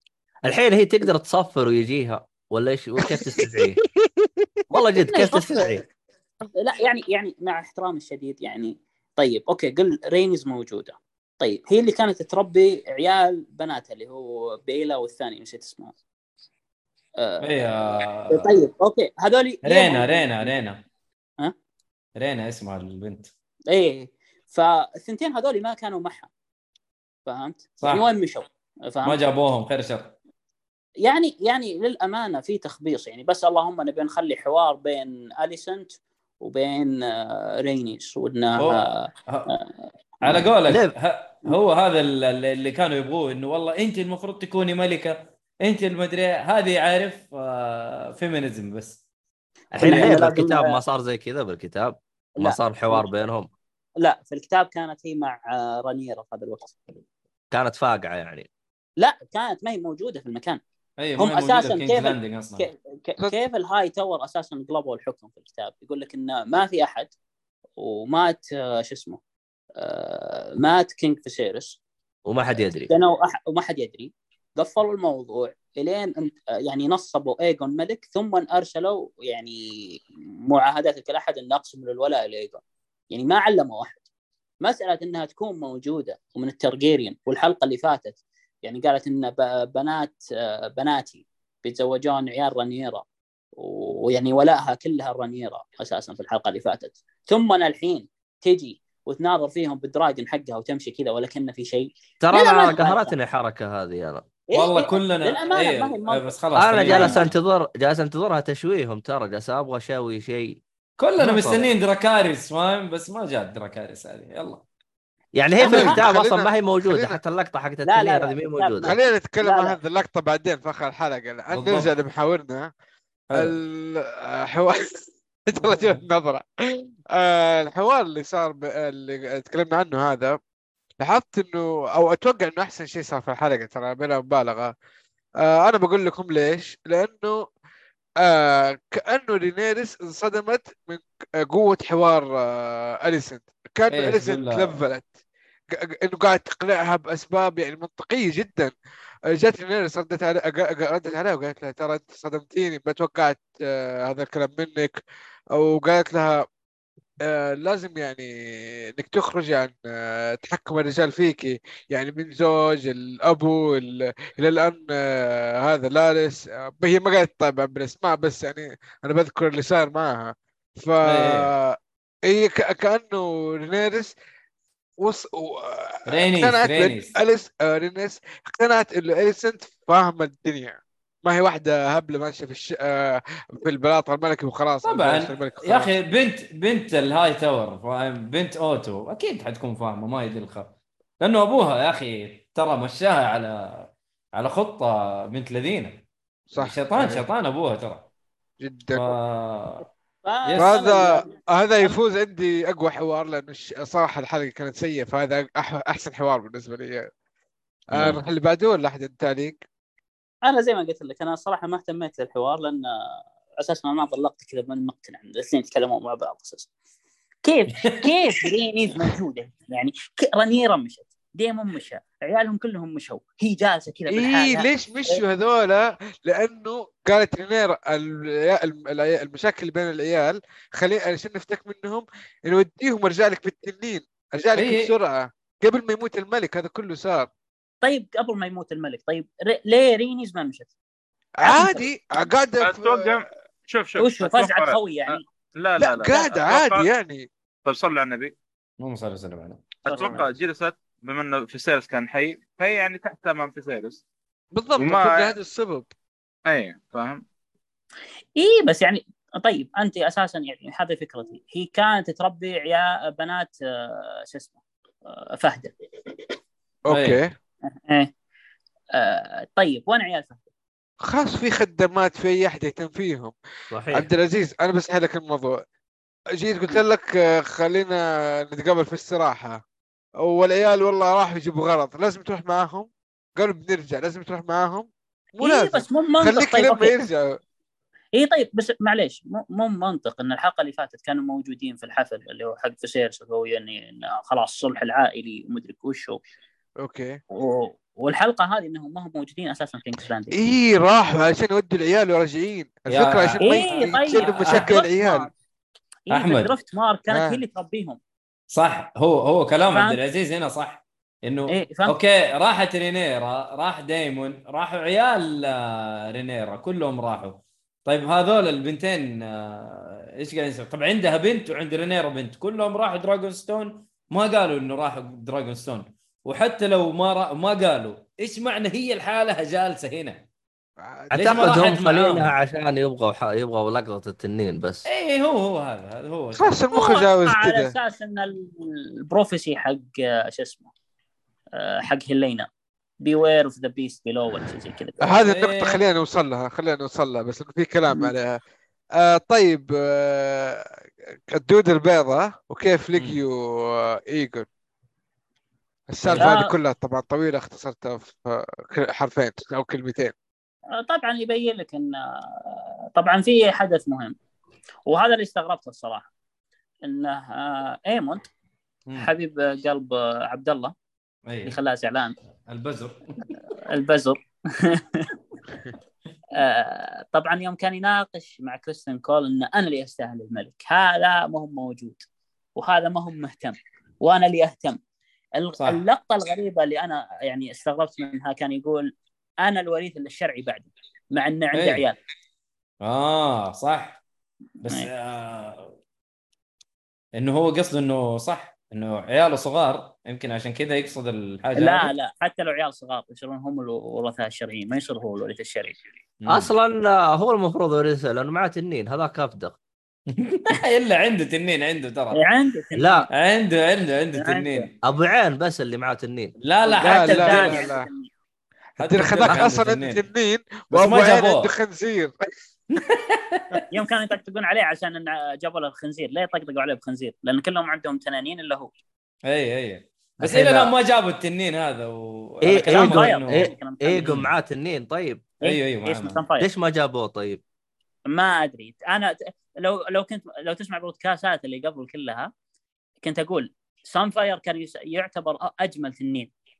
الحين هي تقدر تصفر ويجيها ولا ايش كيف تستدعيه؟ والله جد كيف تستدعيه؟ لا يعني يعني مع احترامي الشديد يعني طيب اوكي قل رينيز موجوده طيب هي اللي كانت تربي عيال بناتها اللي هو بيلا والثاني نسيت اسمها آه إيه، آه، طيب اوكي هذول رينا رينا رينا ها؟ رينا اسمها البنت ايه فالثنتين هذول ما كانوا معها فهمت؟ صح. يعني وين مشوا؟ ما فهمت؟ جابوهم خير شر يعني يعني للامانه في تخبيص يعني بس اللهم نبي نخلي حوار بين اليسنت وبين آه، رينيس وانها ه- على قولك ليه؟ ه- هو هذا ال- ال- اللي كانوا يبغوه انه والله انت المفروض تكوني ملكه انت المدري إيه. هذه عارف فيمينيزم بس الحين إحنا ليه لازم- بالكتاب ما صار زي كذا بالكتاب ما لا. صار حوار بينهم لا في الكتاب كانت هي مع آه، رانيرا في هذا الوقت كانت فاقعه يعني لا كانت ما هي موجوده في المكان اي هم هم أساساً اساسا كيف- إيه، كيف لاندنج اصلا ك- ك- كيف الهاي تاور اساسا قلبوا الحكم في الكتاب يقول لك انه ما في احد ومات آه، شو اسمه آه، مات كينج فيسيرس وما حد يدري كانوا أح- وما حد يدري قفلوا الموضوع الين أن- يعني نصبوا ايجون ملك ثم ارسلوا يعني معاهدات لكل احد ان اقسم للولاء لايجون يعني ما علموا احد مساله انها تكون موجوده ومن الترجيريان والحلقه اللي فاتت يعني قالت ان ب- بنات آه، بناتي بيتزوجون عيال رانيرا و- ويعني ولائها كلها رانيرا اساسا في الحلقه اللي فاتت ثم الحين تجي وتناظر فيهم بالدراجن حقها وتمشي كذا ولا كنا في شيء ترى لا، لا، ما انا تبغى قهرتني الحركه هذه انا إيه، والله إيه، كلنا للامانه إيه، ما هي منطقة. بس خلاص انا خلينا- جالس انتظر جالس انتظرها تشويهم ترى جالس ابغى اسوي شيء كلنا ما مستنيين دراكاريس فاهم بس ما جات دراكاريس هذه يلا يعني هي في خلينا- الكتاب اصلا خلينا- ما هي موجوده خلينا- حتى اللقطه حقت لا، التنين لا، هذه ما هي لا، موجوده خلينا نتكلم لا، عن لا. هذه اللقطة بعدين في آخر الحلقة الآن بالضبط. نرجع لمحاورنا حلو. ال- حوار ترى شوف النظرة آه، الحوار اللي صار ب... اللي تكلمنا عنه هذا لاحظت انه او اتوقع انه احسن شيء صار في الحلقة ترى بلا مبالغة آه، انا بقول لكم ليش لانه آه، كانه رينيريس انصدمت من ك- قوة حوار آه، اليسنت كانه إيه، اليسنت تقول لها- تلفلت ق- ق- انه قاعد تقنعها باسباب يعني منطقيه جدا جت رينيرس ردت علي ق- ق- ردت عليها وقالت لها ترى انت صدمتيني ما توقعت آه، هذا الكلام منك وقالت لها آه، لازم يعني انك تخرجي عن آه، تحكم الرجال فيكي يعني من زوج الابو ال- الى الان آه، هذا لارس آه، هي ما قالت طيب عن بالاسماء بس يعني انا بذكر اللي صار معها ف إيه. هي ك- كانه رينيرس وص... و... رينيس، اقتنعت بأن رينيس. أليس... آه، رينيس اقتنعت انه اليسنت فاهمه الدنيا ما هي واحده هبله ماشيه في الش... آه، في البلاطه الملكي وخلاص أو طبعاً. في الملك يا وخلاص. اخي بنت بنت الهاي تاور فاهم بنت اوتو اكيد حتكون فاهمه ما يدري الخير لانه ابوها يا اخي ترى مشاها على على خطه بنت لذينه صح شيطان يعني شيطان ابوها ترى ف... جدا ف- هذا هذا يفوز عندي اقوى حوار لانه الش- صراحه الحلقه كانت سيئه فهذا أح... احسن حوار بالنسبه لي يعني. آه، مم. نروح اللي بعده ولا احد تعليق؟ انا زي ما قلت لك انا صراحه ما اهتميت للحوار لان اساسا انا ما ظلقت كذا ماني مقتنع الاثنين يتكلموا مع بعض اساسا كيف كيف جرين ايف موجوده يعني ك- رانيرا مشت ديمون مشى عيالهم كلهم مشوا هي جالسه كذا اي بالحالة إيه، ليش مشوا هذولا؟ لانه قالت رينير ال- ال- ال- المشاكل اللي بين العيال خلي عشان نفتك منهم نوديهم ارجع لك بالتنين ارجع لك إي إي. بسرعه قبل ما يموت الملك هذا كله صار طيب قبل ما يموت الملك طيب ري... ليه رينيز ما مشت؟ عادي قاعده في- اتوقع شوف شوف وش فزعه أتوقع- خوي يعني لا لا لا لا قاعده أتوقع- عادي يعني طيب صلوا على النبي اللهم صل وسلم عليه اتوقع جلست بما انه فيسيرس كان حي فهي يعني تحت امام فيسيرس بالضبط وما- أتوقع هذا السبب اي فاهم اي بس يعني طيب انت اساسا يعني هذه فكرتي هي كانت تربي عيا بنات آه، شو اسمه آه، فهده اوكي إيه. آه، طيب وانا عيال فهده خاص في خدمات في اي احد يهتم فيهم إيه. صحيح عبد العزيز انا بسهل لك الموضوع جيت قلت لك آه، خلينا نتقابل في استراحه والعيال والله راحوا يجيبوا غرض لازم تروح معاهم قالوا بنرجع لازم تروح معاهم مو اي لازم إيه، بس مو منطق خليك طيب لما اوكي يرجعوا اي طيب بس معليش مو- مو منطق ان الحلقه اللي فاتت كانوا موجودين في الحفل اللي هو حق فسيرس هو يعني إنه خلاص الصلح العائلي ومدري وش هو. اوكي و- والحلقه هذه انهم ما هم موجودين اساسا في كينجز لاندنج اي إيه، راحوا عشان يودوا العيال وراجعين يا- الفكره عشان ما اي ي- طيب يتسبب مشاكل العيال أحمد. احمد درفت مارك كانت آه. هي اللي تربيهم صح هو هو كلام فهمت؟ إيه. عبد العزيز هنا صح انه اي فهمت اوكي راحت رينيرا راح دايمون راحوا عيال آه، رينيرا كلهم راحوا طيب هذول البنتين آه، ايش قاعد يصير؟ طب عندها بنت وعند رينيرا بنت كلهم راحوا دراجون ستون ما قالوا انه راحوا دراجون ستون وحتى لو ما را... ما قالوا ايش معنى هي الحاله جالسه هنا؟ ليش ما اعتقد هم راحت معاهم؟ خلينها عشان يبغوا ح... يبغوا لقطه التنين بس اي إيه، هو هو هذا هذا هو خلاص هو المخرج عاوز على كذا اساس ان البروفيسي حق آه، شو اسمه آه، حق هيلينا بيوير اوف ذا بيست بيلو ولا شيء زي كذا هذه إيه. النقطه خلينا نوصل لها خلينا نوصل لها بس إنه في كلام مم. عليها آه طيب آه الدود البيضاء وكيف لقيوا آه ايجون السالفه لا. هذه كلها طبعا طويله اختصرتها في آه، حرفين او كلمتين آه، طبعا يبين لك ان آه، طبعا في حدث مهم وهذا اللي استغربته الصراحه انه آه، ايمون مم. حبيب قلب آه، عبد الله أي. اللي خلاه زعلان إيه، البزر البزر آه، طبعا يوم كان يناقش مع كريستن كول ان انا اللي استاهل الملك هذا ما هو موجود وهذا ما هو مهتم وانا اللي اهتم ال- صح. اللقطه الغريبه اللي انا يعني استغربت منها كان يقول انا الوريث الشرعي بعدي مع انه عنده إيه. عيال اه صح بس إيه. آه انه هو قصده انه صح انه عياله صغار يمكن عشان كذا يقصد الحاجه لا لا حتى لو عيال صغار يصيرون هم الورثه الشرعيين ما يصير هو الوريث الشرعي اصلا اصلا آه، هو المفروض يورثها لانه معاه تنين هذاك افدق الا عنده تنين عنده ترى عندك لا عنده عنده عنده عنده. تنين ابو عين بس اللي معاه تنين لا لا لا، حتى لا، الدرخ- لا، لا. حتى الدرخ الدرخ هذاك عنده اصلا تنين. عنده تنين بس وابو ما عين جابوه. عنده خنزير يوم كانوا يطقطقون عليه عشان إن جابوا له الخنزير ليه يطقطقوا عليه بخنزير؟ لان كلهم عندهم تنانين الا هو اي اي بس الحين الى لا. الان ما جابوا التنين هذا و إيه، على كلامهم إيه، إنه- إيه، كلام ثاني. ايجو معاه تنين طيب ايوه ايوه ايش معانا. مثلا طيب ليش ما جابوه طيب؟ ما ادري انا ت- لو لو كنت لو تسمع بودكاستات اللي قبل كلها كنت اقول سان فاير كان يس- يعتبر أ- اجمل تنين